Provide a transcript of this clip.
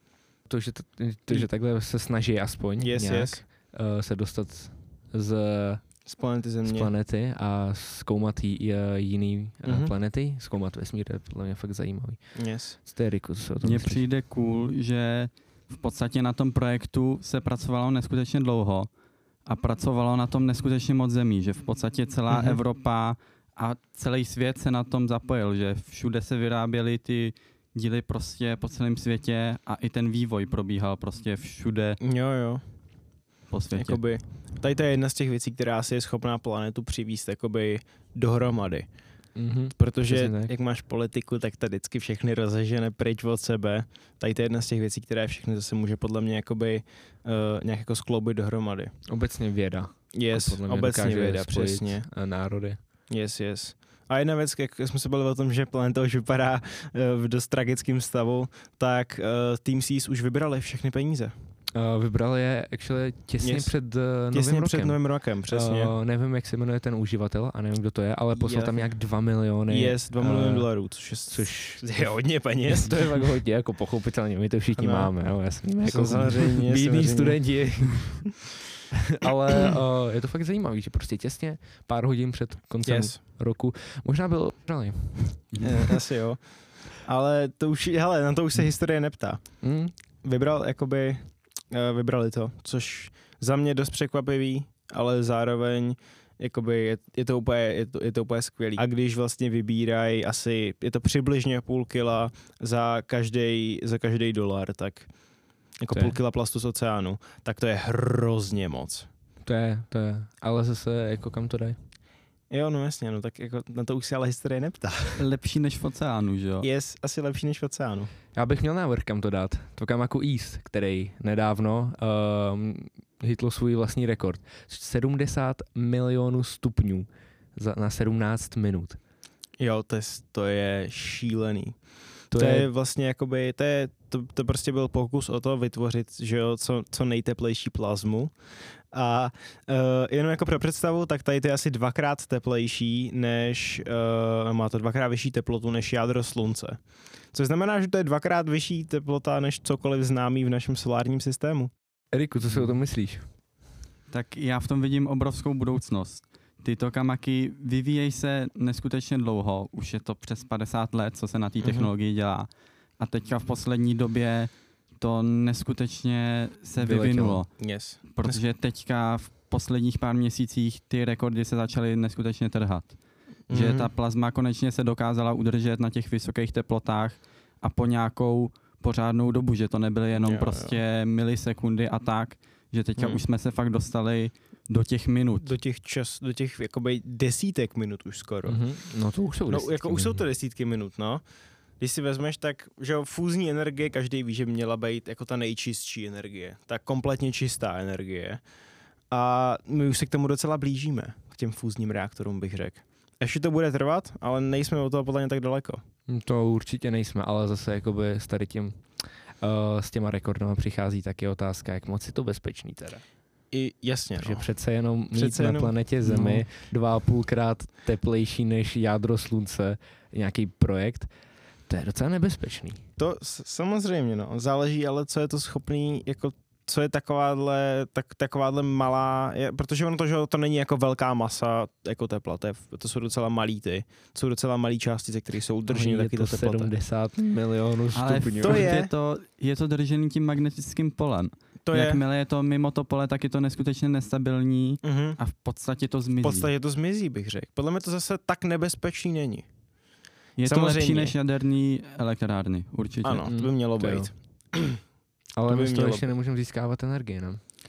To že, to, to, že takhle se snaží aspoň yes, nějak yes. eh, se dostat z, Z planety z Země. planety a zkoumat jí, eh, jiný mm-hmm. Mhm. planety. Zkoumat vesmír je podle mě fakt zajímavý. Yes. Co to je, Riku, co se o tom Mně myslíš? přijde cool, že v podstatě na tom projektu se pracovalo neskutečně dlouho a pracovalo na tom neskutečně moc zemí, že v podstatě celá Mhm. mm-hmm. Evropa a celý svět se na tom zapojil, že všude se vyráběly ty díly prostě po celém světě a i ten vývoj probíhal prostě všude Jo, jo. po světě. Jakoby, tady to je jedna z těch věcí, která si je schopná planetu přivíst jakoby dohromady. Mm-hmm. Protože Přesně tak. jak máš politiku, tak ta vždycky všechny rozežene pryč od sebe. Tady to je jedna z těch věcí, která všechny zase může podle mě jakoby, uh, nějak jako skloubit dohromady. Obecně věda. Yes, podle mě obecně dokáže věda, spojit, přesně. eh, Národy. Yes, yes. A jedna věc, jak jsme se bavili o tom, že planeta už vypadá eh, v dost tragickém stavu, tak eh, Team Seas už vybrali všechny peníze. Uh, vybral je actually těsně Yes. před uh, novým Těsně rokem. před novým rokem, přesně. Eh, nevím, jak se jmenuje ten uživatel a nevím, kdo to je, ale poslal Já tam taky. nějak 2 miliony. yes, 2 miliony eh, dolarů, což je, což- je hodně peněz. To je fakt hodně, jako pochopitelně, my to všichni Ano. máme, jo, jasný, No. Jako jako samozřejmě, bídní samozřejmě. studenti. ale uh, je to fakt zajímavý, že prostě těsně pár hodin před koncem Yes. roku, možná byl, brali. Eh, Asi jo. Ale to už, hele, na to už se Hmm. historie neptá. Mm, Vybral, jakoby, eh, vybrali to, což za mě dost překvapivý, ale zároveň jakoby je, je, to úplně, je, to, je to úplně skvělý. A když vlastně vybírají asi, je to přibližně půl kila za každý za každý dolar, tak jako To je- půl kila plastu z oceánu, tak to je hrozně moc. to je, to je, ale zase jako kam to dají. Jo, no jasně, no tak jako na to už se ale historie neptá. Lepší než v oceánu, že jo? Je asi lepší než v oceánu. Já bych měl návrh, kam to dát. To Kamaku East, který nedávno um, hitl svůj vlastní rekord. 70 milionů stupňů za, na 17 minut. Jo, to je, to je šílený. To, To, to je, je vlastně jakoby, to, je, to, to prostě byl pokus o to vytvořit, že jo, co, co nejteplejší plazmu. A uh, jenom jako pro představu, tak tady to je asi dvakrát teplejší, než, uh, má to dvakrát vyšší teplotu než jádro slunce. Což znamená, že to je dvakrát vyšší teplota než cokoliv známý v našem solárním systému. Eriku, co si o tom myslíš? Tak já v tom vidím obrovskou budoucnost. Tyto kamaky vyvíjejí se neskutečně dlouho, už je to přes 50 let, co se na té Mhm. technologii dělá. A teďka v poslední době to neskutečně se Vyletělo. vyvinulo, Yes. protože teďka v posledních pár měsících ty rekordy se začaly neskutečně trhat. Mhm. Mm-hmm. Že ta plazma konečně se dokázala udržet na těch vysokých teplotách a po nějakou pořádnou dobu, že to nebyly jenom Jo, jo. jo, prostě jo. milisekundy a tak, že teďka Mm. mm. už jsme se fakt dostali do těch minut. do těch čas, do těch jakoby desítek minut už Mhm. skoro. Mm-hmm. No to už jsou No, desítky jako už jsou minut. to desítky minut, no. Když si vezmeš, tak že jo, fúzní energie každý ví, že měla být jako ta nejčistší energie, ta kompletně čistá energie. A my už se k tomu docela blížíme, k těm fúzním reaktorům bych řekl. Ještě to bude trvat, ale nejsme od toho podle mě tak daleko. Mm, To určitě nejsme, ale zase jakoby s tady tím, uh, s těma rekordama přichází taky otázka, jak moc je to bezpečný teda. I jasně, Protože no. přece jenom mít Přece přece na jenom- no. planetě Zemi dva a půlkrát teplejší než jádro slunce nějaký projekt, to je docela nebezpečný. To s- samozřejmě, no. Záleží ale, co je to schopný, jako co je takováhle, tak, takováhle malá, je, protože ono to, že jo, to není jako velká masa, jako tepla, to, je, to jsou docela malý ty, to jsou docela malý částice, které jsou udržené Ale je taky do to teploty. 70 milionů Ale stupňů. to To je... je- Je, to, je to držený tím magnetickým polem. To je, Jakmile je to mimo to pole, tak je to neskutečně nestabilní mhm. a v podstatě to zmizí. v podstatě to zmizí, bych řekl. Podle mě to zase tak nebezpečný není. je to samozřejmě. lepší než jaderný elektrárny, určitě. Ano, to by Mm, mělo to jo. být. Ale to by my z toho mělo ještě nemůžeme získávat energii, ne?